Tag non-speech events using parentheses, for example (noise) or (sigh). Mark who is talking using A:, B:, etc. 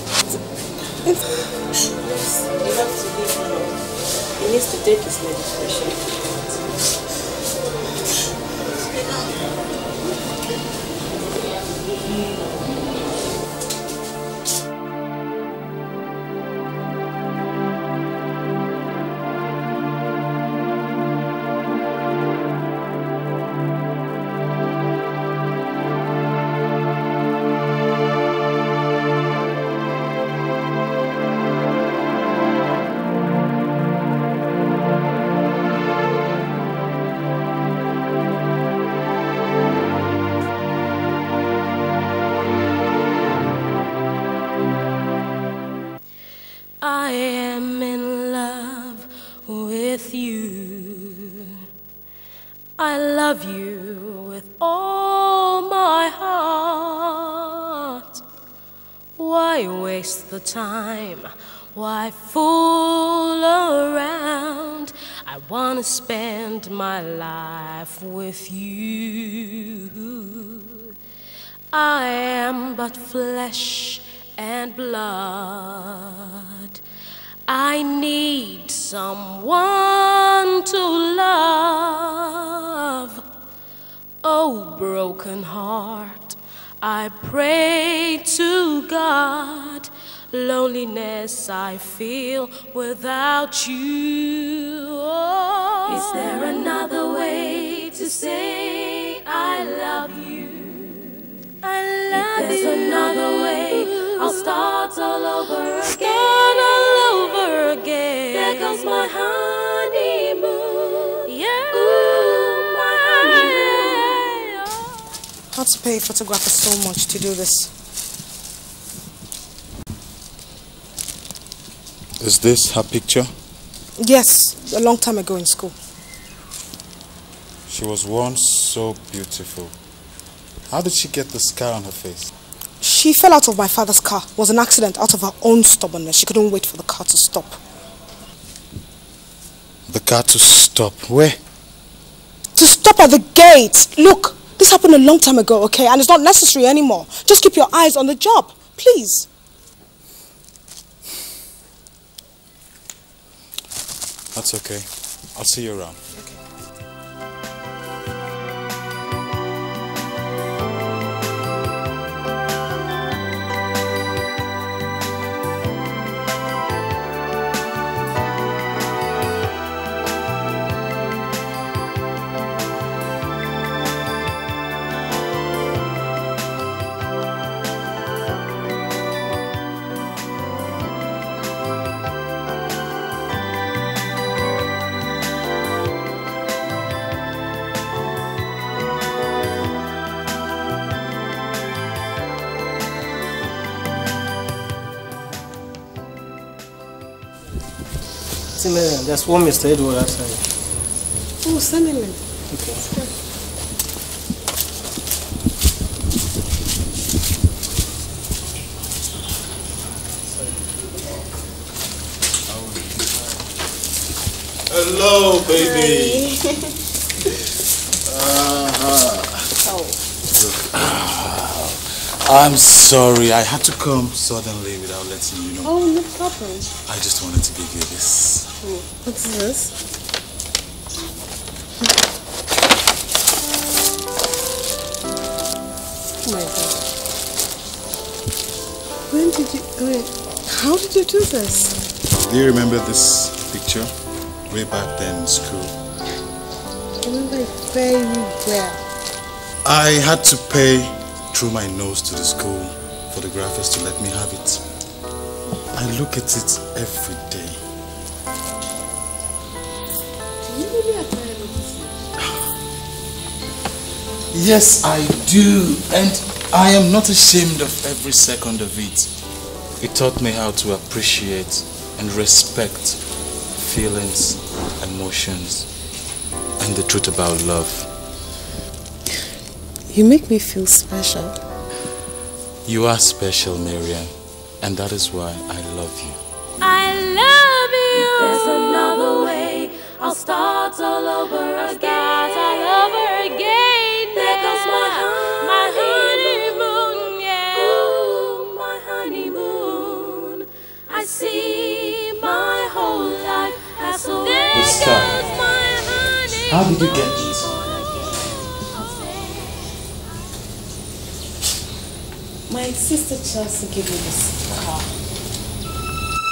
A: (laughs)
B: You have to. He needs to take his medication.
C: Love you with all my heart. Why waste the time? Why fool around? I want to spend my life with you. I am but flesh and blood. I need someone to love. Oh, broken heart, I pray to God. Loneliness I feel without you. Oh, Is there another way to say I love you? I love if there's you. another way, I'll start all over again. Start all over again. There comes my honeymoon. Yeah. Ooh, my honeymoon.
D: Had to pay a photographer so much to do this.
E: Is this her picture?
D: Yes, a long time ago in school.
E: She was once so beautiful. How did she get the scar on her face?
D: She fell out of my father's car. It was an accident out of her own stubbornness. She couldn't wait for the car to stop.
E: The car to stop. Where?
D: To stop at the gate! Look, this happened a long time ago, okay? And it's not necessary anymore. Just keep your eyes on the job, please.
E: That's okay. I'll see you around.
F: See, Miriam, there's one Mr. Edward outside.
G: Oh, send him in.
F: Okay.
E: Hello, baby. uh-huh. I'm sorry, I had to come suddenly without letting you know.
G: Oh, no problem.
E: I just wanted to give you this.
G: What's this? Oh my god. When did you, wait, how did you do this?
E: Do you remember this picture? Way back then in school.
G: I remember it very well.
E: I had to pay through my nose to the school for the graphics to let me have it. I look at it every day. (sighs) Yes, I do. And I am not ashamed of every second of it. It taught me how to appreciate and respect feelings, emotions, and the truth about love.
G: You make me feel special.
E: You are special, Miriam, and that is why I love you.
C: I'll start all over again. Start all over again. There goes my honeymoon. My honeymoon, yeah. Ooh, my honeymoon. I see my whole life as a there goes my honeymoon.
E: How did you get this?
G: My sister Chelsea gave me this car.